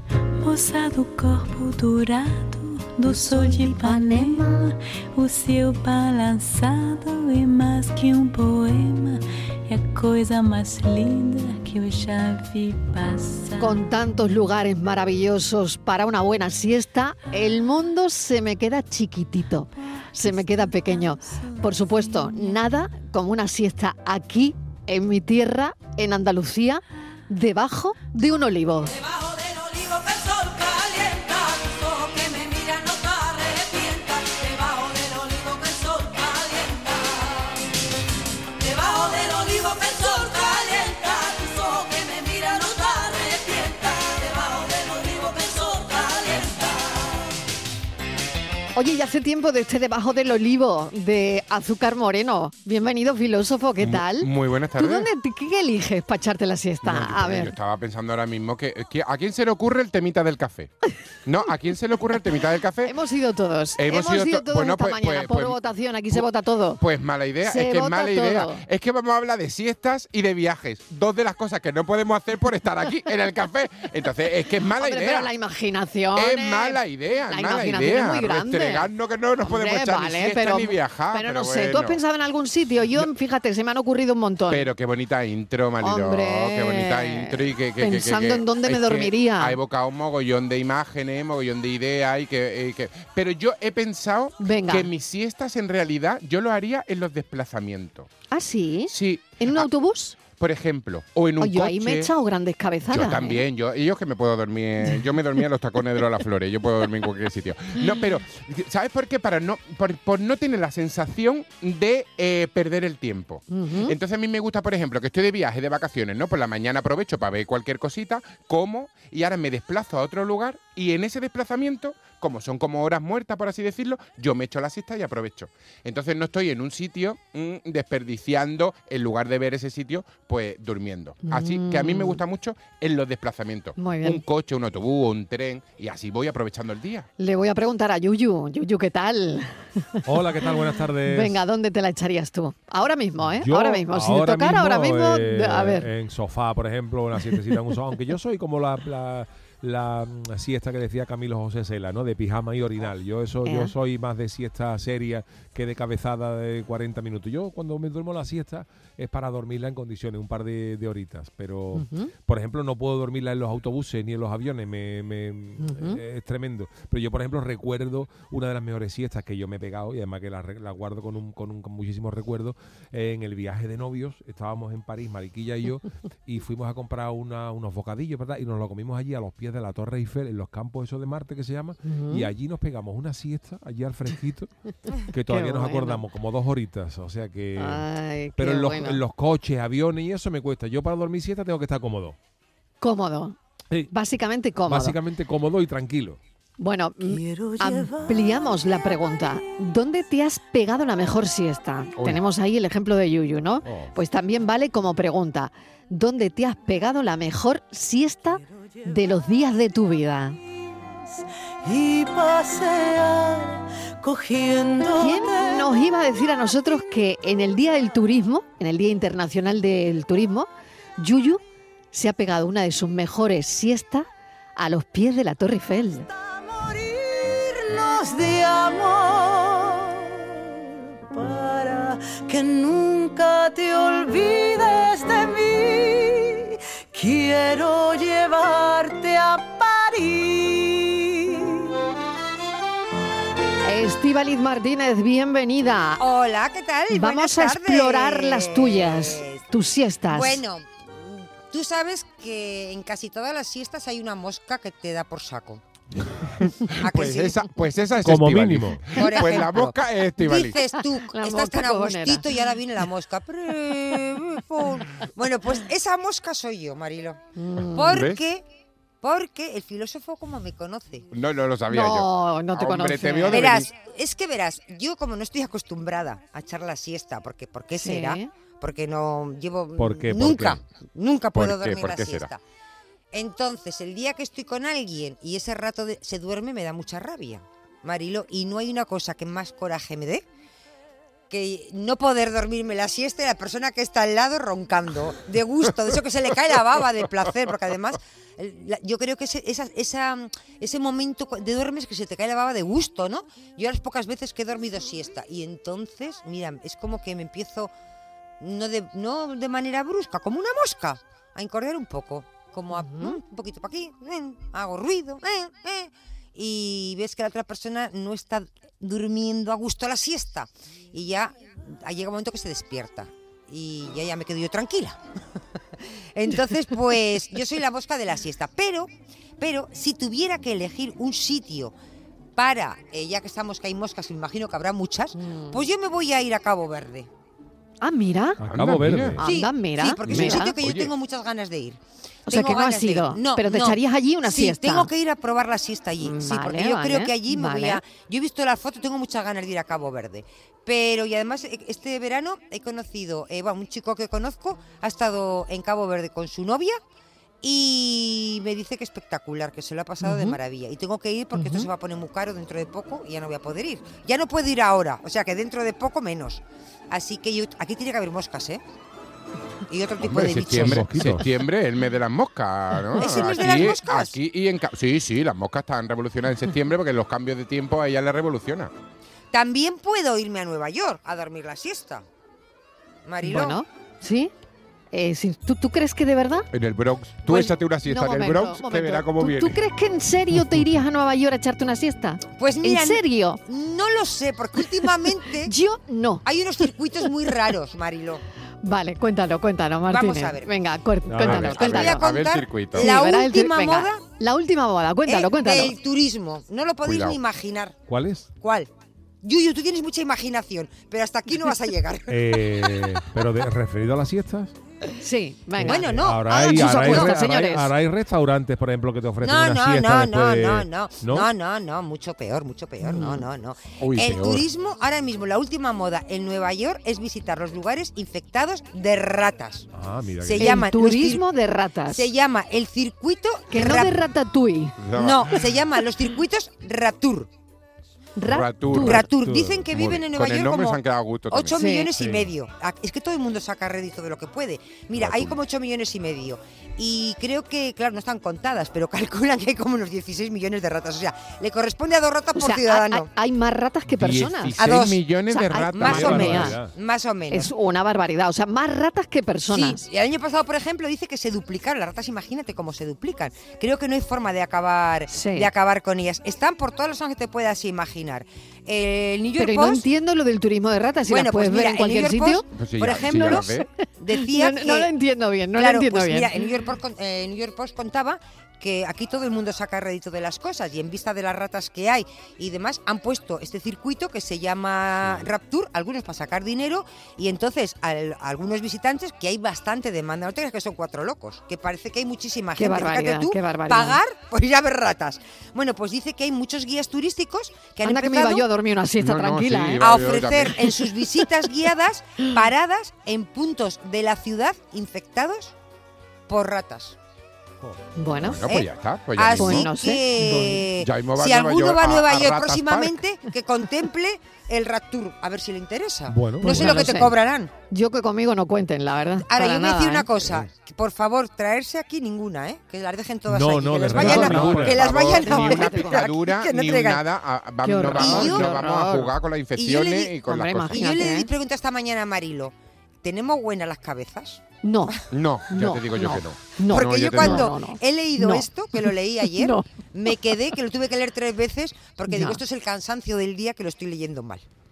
Pues Moça do corpo dourado do sol de Ipanema. O seu balançado é mais que um poema. É a coisa mais linda que eu já vi passar. Con tantos lugares maravillosos para una buena siesta, el mundo se me queda chiquitito, se me queda pequeño. Por supuesto, nada como una siesta aquí, en mi tierra, en Andalucía, debajo de un olivo. Debajo del olivo que el sol calienta, tus ojos que me miran no te arrepientas. Debajo del olivo que el sol calienta. Oye, ya hace tiempo de este debajo del olivo de Azúcar Moreno. Bienvenido, filósofo, ¿qué tal? Muy buenas ¿Tú tardes. dónde te- qué eliges para echarte la siesta? A Yo ver. estaba pensando ahora mismo que que- a quién se le ocurre el temita del café. No, a quién se le ocurre el temita del café. Hemos ido todos. Hemos ido to- todos bueno, esta pues- mañana pues- por pues- votación. Aquí se vota todo. Pues mala idea, Se es que es vota mala idea. todo. Es que vamos a hablar de siestas y de viajes, dos de las cosas que no podemos hacer por estar aquí en el café. Entonces, es que es mala Hombre, idea. Pero la imaginación. es eh, mala idea, La es mala imaginación idea. es muy grande. Restregarnos que no nos podemos Hombre, echar vale, ni siesta pero, ni viajar. Pero, Pero, no sé, tú has bueno. pensado en algún sitio. Yo, fíjate, se me han ocurrido un montón. Pero qué bonita intro, Mariló. Hombre, Qué bonita intro. Y que, que- que- que- pensando que- en dónde me es que dormiría. Ha evocado un mogollón de imágenes, mogollón de ideas. Y que, y que- pero yo he pensado Venga. que mis siestas en realidad yo lo haría en los desplazamientos. ¿Ah, sí? Sí, Ah. ¿En un autobús? por ejemplo, o en un Oye, yo ahí coche. me he echado grandes cabezadas. Yo ¿eh? también, yo, y yo es que me puedo dormir, eh, yo me dormía en los tacones de Lola Flores, yo puedo dormir en cualquier sitio. No, pero, ¿sabes por qué? Para no, por, por no tener la sensación de eh, perder el tiempo. Ujú. Entonces a mí me gusta, por ejemplo, que estoy de viaje, de vacaciones, ¿no? Por la mañana aprovecho para ver cualquier cosita, como, y ahora me desplazo a otro lugar, y en ese desplazamiento, como son como horas muertas, por así decirlo, yo me echo la siesta y aprovecho. Entonces no estoy en un sitio mm, desperdiciando, en lugar de ver ese sitio, pues durmiendo. Así que a mí me Mm. gusta mucho en los desplazamientos. Muy bien. Un coche, un autobús, un tren, y así voy aprovechando el día. ¿eh? Le voy a preguntar a Yuyu. Yuyu, ¿qué tal? Hola, ¿qué tal? Buenas tardes. Venga, ¿dónde te la echarías tú? Ahora mismo, ¿eh? Yo ahora mismo. Si ahora tocar ahora mismo, eh, a ver. En sofá, por ejemplo, una siestecita en un sofá. Aunque yo soy como la, la- la mm, siesta que decía Camilo José Cela, ¿no? De pijama y orinal. Yo eso, Eh. yo soy más de siesta seria que de cabezada de 40 minutos. Yo cuando me duermo la siesta es para dormirla en condiciones, un par de, de horitas. Pero, Ujú. por ejemplo, no puedo dormirla en los autobuses ni en los aviones. Me, me- Ujú. eh, Es tremendo. Pero yo, por ejemplo, recuerdo una de las mejores siestas que yo me he pegado y además que la, re- la guardo con, un, con, un, con muchísimo recuerdo. eh, en el viaje de novios estábamos en París, Mariquilla y yo, y fuimos a comprar una- unos bocadillos, ¿verdad? Y nos lo comimos allí a los pies de la Torre Eiffel, en los campos esos de Marte que se llama. Ujú. Y allí nos pegamos una siesta, allí al fresquito, que todavía nos bueno. acordamos, como dos horitas. O sea que... Ay, Pero qué en los, bueno. en los coches, aviones y eso me cuesta. Yo para dormir siesta tengo que estar cómodo. Cómodo. Sí. Básicamente cómodo. Básicamente cómodo y tranquilo. Bueno, mm, ampliamos la pregunta. ¿Dónde te has pegado la mejor siesta? Uy. Tenemos ahí el ejemplo de Yuyu, ¿no? Oh. Pues también vale como pregunta. ¿Dónde te has pegado la mejor siesta de los días de tu vida? Y pasear cogiendo. ¿Quién nos iba a decir a nosotros que en el Día del Turismo, en el Día Internacional del Turismo, Yuyu se ha pegado una de sus mejores siestas a los pies de la Torre Eiffel? A morirnos de amor para que nunca te olvides de mí. Quiero llevarte a París. Estivaliz Martínez, bienvenida. Hola, ¿qué tal? Vamos Buenas a tardes. explorar las tuyas, tus siestas. Bueno, tú sabes que en casi todas las siestas hay una mosca que te da por saco. ¿A que Pues sí? esa, pues esa es Como Estivali. mínimo. Por Pues la ejemplo, mosca es Estivali. Dices tú, La estás tan mosca a cojonera. gustito y ahora viene la mosca. Bueno, pues esa mosca soy yo, Marilo. Mm. Porque, porque el filósofo como me conoce. No, no lo sabía yo. no, no te Hombre, conoces. te veo de Verás, es que verás, yo como no estoy acostumbrada a echar la siesta, porque ¿por qué será? porque no llevo ¿Por qué? ¿Por nunca, nunca ¿Por puedo qué? dormir ¿Por la qué será? siesta. Entonces, el día que estoy con alguien y ese rato de- se duerme me da mucha rabia, Marilo, y no hay una cosa que más coraje me dé que no poder dormirme la siesta y la persona que está al lado roncando, de gusto, de eso que se le cae la baba de placer, porque además el- la- yo creo que ese, esa- esa- ese momento cu- de duermes que se te cae la baba de gusto, ¿no? Yo las pocas veces que he dormido siesta y entonces, mira, es como que me empiezo no de, no de manera brusca, como una mosca, a encordar un poco. Como a- mm, un poquito para aquí, mm, hago ruido, eh, eh, y ves que la otra persona no está durmiendo a gusto la siesta. Y ya ah, llega un momento que se despierta. Y ya, ya me quedo yo tranquila. Entonces, pues yo soy la mosca de la siesta. Pero, pero si tuviera que elegir un sitio para, eh, ya que estamos que hay moscas, me imagino que habrá muchas, pues yo me voy a ir a Cabo Verde. Ah, mira. A Anda, Cabo Verde. mira. Anda, mira, sí, porque es mira. un sitio que yo Oye. tengo muchas ganas de ir. O sea, Tengo que no has ganas de ir. ido, No, pero te no. echarías allí una sí, siesta. tengo que ir a probar la siesta allí. sí, Vale, porque yo vale, creo que allí me voy vale. a... Yo he visto la foto, tengo muchas ganas de ir a Cabo Verde. Pero, y además, e- este verano he conocido, eh, bueno, un chico que conozco ha estado en Cabo Verde con su novia y me dice que espectacular, que se lo ha pasado de Ujú. maravilla. Y tengo que ir porque esto se va a poner muy caro dentro de poco y ya no voy a poder ir. Ya no puedo ir ahora, o sea que dentro de poco menos. Así que yo, aquí tiene que haber moscas, ¿eh? Y otro tipo pues Hombre, de bichos. septiembre, Mosquitos. septiembre es el mes de las moscas, ¿no? ¿Es el mes de las moscas? Aquí y en... ca- Sí, sí, las moscas están revolucionadas en septiembre porque los cambios de tiempo a ellas les revoluciona. También puedo irme a Nueva York a dormir la siesta. Marilo. Bueno, sí. Eh, sí, ¿tú, tú crees que de verdad? En el Bronx. Tú Pues, échate una siesta No, en el momento, Bronx, te momento. verá cómo ¿Tú- viene. ¿Tú crees que en serio te irías a Nueva York a echarte una siesta? pues mira, ¿En serio? no lo sé, porque últimamente Yo no. hay unos circuitos muy raros, Marilo. Vale, cuéntalo, cuéntalo, Vamos Martínez. a ver. Venga, cuér- No, no, cuéntalo, A ver, a cuéntalo. ver, a ver Voy a circuito. contar la Sí, verá el última venga, moda, La última boda, cuéntalo, Eh, cuéntalo. Del turismo. No lo podéis Cuidado. ni imaginar. ¿Cuál es? ¿Cuál? Yuyu, tú tienes mucha imaginación, pero hasta aquí no vas a llegar. Eh, pero de, referido a las siestas. Sí, venga. Ah, Bueno, no, Ahora hagan hay, sus ahora hay re- apuestas, ahora hay- señores. ahora hay restaurantes, por ejemplo, que te ofrecen No, una no, siesta no, después no, de- no, no, ¿No? no, no, no, mucho peor, mucho peor, no, no, no. Uy, el peor. turismo, ahora mismo, la última moda en Nueva York es visitar los lugares infectados de ratas. Ah, mira. Se que- El llaman los turismo de ratas. Se llama el circuito que no rap- de ratatouille. No, se llama los circuitos Rapture. Ratur. Ratur. Dicen que Muy viven bien. en Nueva Con el York nombre se como han quedado a gusto también. 8 Sí. millones y Sí. medio. Ah, Es que todo el mundo saca rédito de lo que puede. Mira, hay Ratur. como 8 millones y medio. Y creo que, claro, no están contadas, pero calculan que hay como unos 16 millones de ratas. O sea, le corresponde a dos ratas O por sea, ciudadano. hay- hay más ratas que personas. 16 A dos. millones O sea, de hay ratas. más, Qué o barbaridad. menos, más o menos. Es una barbaridad. O sea, más ratas que personas. Sí, el año pasado, por ejemplo, dice que se duplicaron las ratas. Imagínate cómo se duplican. Creo que no hay forma de acabar, Sí. de acabar con ellas. Están por todos los zonas que te puedas imaginar. El New York Pero y no Post. entiendo lo del turismo de ratas. Si bueno, las puedes pues mira, ver en el New cualquier York sitio. Post, Pues sí, por ya- sí, ya ejemplo, las ve. decía no, que no lo entiendo bien, no claro, lo entiendo pues bien. Mira, el New, York Post, con- eh, el New York Post contaba que aquí todo el mundo saca rédito de las cosas y en vista de las ratas que hay y demás, han puesto este circuito que se llama Rapture, algunos para sacar dinero y entonces al- a algunos visitantes que hay bastante demanda, no te creas que son cuatro locos, que parece que hay muchísima Qué gente, fíjate barbaridad, tú, qué barbaridad. pagar por ir a ver ratas. Bueno, pues dice que hay muchos guías turísticos que han Anda que me empezado iba yo a dormir una siesta No, no, tranquila. sí, ¿eh? iba- a yo ofrecer también. en sus visitas guiadas paradas en puntos de la ciudad infectados por ratas. Bueno, Bueno, pues ¿eh? ya está. Pues ya Así mismo. Pues no sé. que Ya mismo va si a Nueva alguno York va a a- Nueva a York Ratas próximamente, que contemple el Rapture, a ver si le interesa. Bueno, pues no sé bueno. lo que No te lo sé. cobrarán. yo que conmigo no cuenten, la verdad. Ahora, para yo voy a decir nada, una ¿eh? cosa. que por favor, traerse aquí ninguna, ¿eh? Que las dejen todas No, allí, no, que, de las vayan a, regalo ninguna. que las Por favor, vayan a Ni ver una por aquí, picadura, que no ni un traigan. nada. a- va- Qué no horror. vamos, Y yo- no vamos a jugar con las infecciones y, di- con Hombre, las cosas. Y yo Fíjate, le ¿eh? pregunto esta mañana a Marilo, ¿tenemos buenas las cabezas? No, No, ya No, te digo yo no. que no. no. Porque yo yo te- cuando No, no, no. he leído No. esto, que lo leí ayer, No. me quedé, que lo tuve que leer tres veces, porque No. digo, esto es el cansancio del día que lo estoy leyendo mal.